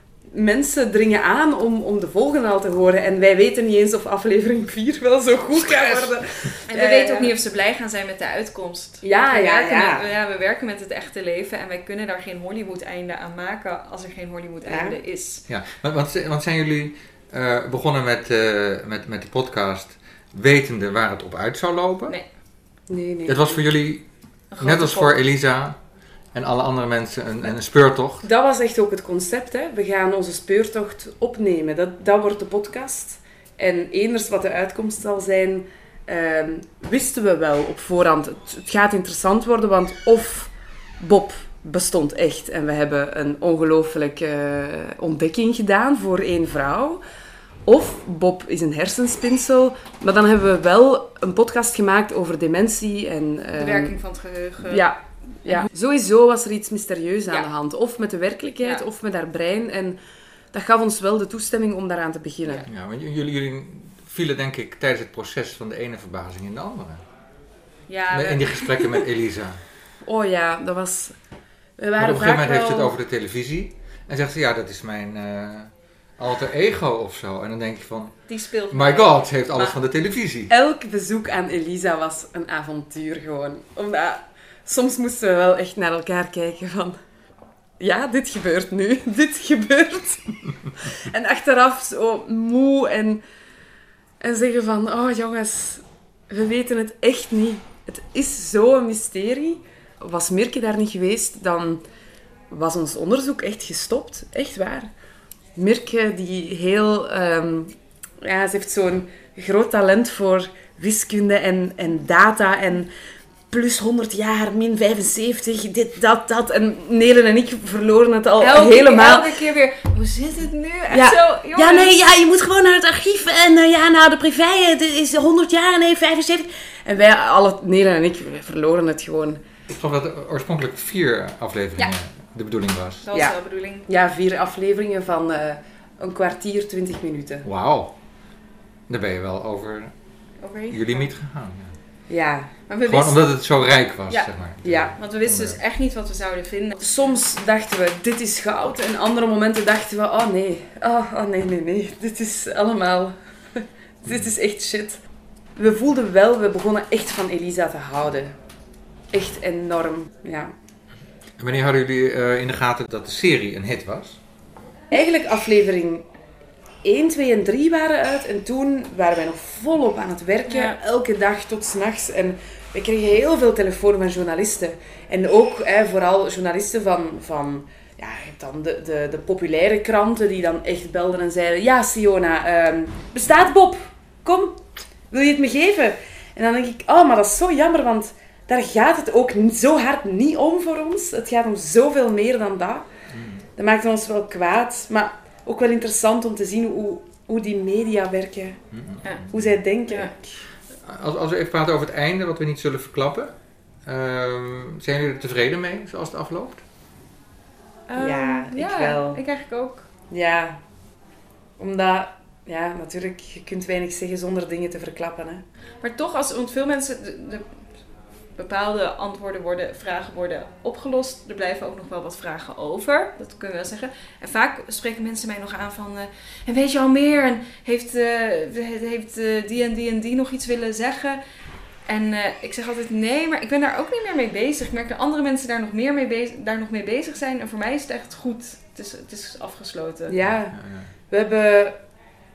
mensen dringen aan om, om de volgende al te horen. En wij weten niet eens of aflevering 4 wel zo goed gaat worden. En we weten ook niet of ze blij gaan zijn met de uitkomst. Ja, we ja, ja. Met, ja. We werken met het echte leven en wij kunnen daar geen Hollywood-einde aan maken als er geen Hollywood-einde is. Ja, want, want, want zijn jullie eh, begonnen met, eh, met, met de podcast wetende waar het op uit zou lopen? Nee. Nee, nee. Het was voor jullie, net als voor. Elisa en alle andere mensen, een, een speurtocht. Dat was echt ook het concept. Hè. We gaan onze speurtocht opnemen. Dat, dat wordt de podcast. En eners wat de uitkomst zal zijn, ehm, wisten we wel op voorhand. Het, het gaat interessant worden, want of Bob bestond echt en we hebben een ongelooflijke eh, ontdekking gedaan voor één vrouw. Of Bob is een hersenspinsel. Maar dan hebben we wel een podcast gemaakt over dementie en... De ehm, werking van het geheugen. ja, ja. Sowieso was er iets mysterieus aan Ja. de hand. Of met de werkelijkheid, Ja. of met haar brein. En dat gaf ons wel de toestemming om daaraan te beginnen. Ja, want jullie, jullie vielen denk ik tijdens het proces van de ene verbazing in de andere. Ja, in die gesprekken met Elisa. Oh ja, dat was... We Maar waren op een gegeven moment heeft ze het over de televisie. En zegt ze, ja, dat is mijn eh, alter ego of zo. En dan denk je van, Die speelt my god, ze heeft alles Maar- van de televisie. Elk bezoek aan Elisa was een avontuur gewoon. Omdat soms moesten we wel echt naar elkaar kijken van... Ja, dit gebeurt nu. Dit gebeurt. en achteraf zo moe en, en zeggen van... Oh jongens, we weten het echt niet. Het is zo'n mysterie. Was Mirke daar niet geweest, dan was ons onderzoek echt gestopt. Echt waar. Mirke, die heel... ehm, ja, ze heeft zo'n groot talent voor wiskunde en, en data en plus 100 jaar, min 75, dit, dat, dat. En Nelen en ik verloren het al elke, helemaal. Elke keer weer, hoe zit het nu? Echt Ja. zo, jongens. ja, nee, ja, je moet gewoon naar het archief. En eh, ja, nou, de privé, dit is 100 jaar, nee, 75. En wij, alle, Nelen en ik, verloren het gewoon. Ik geloof dat er oorspronkelijk vier afleveringen de bedoeling was. Dat was Ja. wel de bedoeling. Ja, vier afleveringen van eh, een kwartier, 20 minuten. Wauw. Daar ben je wel over Overheen je limiet gegaan. Ja. Ja. Maar we Gewoon wisten- omdat het zo rijk was, Ja. zeg maar. Ja. Want we wisten dus echt niet wat we zouden vinden. Soms dachten we, dit is goud. En andere momenten dachten we, oh nee. Oh, oh nee, nee, nee. Dit is allemaal... dit is echt shit. We voelden wel, we begonnen echt van Elisa te houden. Echt enorm, ja. En wanneer hadden jullie eh, in de gaten dat de serie een hit was? Eigenlijk aflevering 1, 2 en 3 waren uit. En toen waren wij nog volop aan het werken. Ja. Elke dag tot s'nachts. En we kregen heel veel telefoon van journalisten. En ook hè, vooral journalisten van... van ja, je hebt dan de, de, de populaire kranten die dan echt belden en zeiden... Ja, Siona, ehm, bestaat Bob? Kom, wil je het me geven? En dan denk ik, oh, maar dat is zo jammer, want daar gaat het ook niet- zo hard niet om voor ons. Het gaat om zoveel meer dan dat. Dat maakt ons wel kwaad, maar ook wel interessant om te zien hoe, hoe die media werken. Ja. Hoe zij denken. Als, als we even praten over het einde, wat we niet zullen verklappen. ehm, zijn jullie er tevreden mee, zoals het afloopt? Ja, ik ja, wel. Ik eigenlijk ook. Ja, omdat, ja, natuurlijk, je kunt weinig zeggen zonder dingen te verklappen. Hè. Maar toch, als, want veel mensen, de, de bepaalde antwoorden worden, vragen worden opgelost. Er blijven ook nog wel wat vragen over, dat kunnen we wel zeggen. En vaak spreken mensen mij nog aan van, eh, en weet je al meer? En heeft, eh, heeft eh, die en die en die nog iets willen zeggen? En eh, ik zeg altijd nee, maar ik ben daar ook niet meer mee bezig. Ik merk dat andere mensen daar nog meer mee bezig, daar nog mee bezig zijn. En voor mij is het echt goed. Het is, het is afgesloten. Ja, we hebben...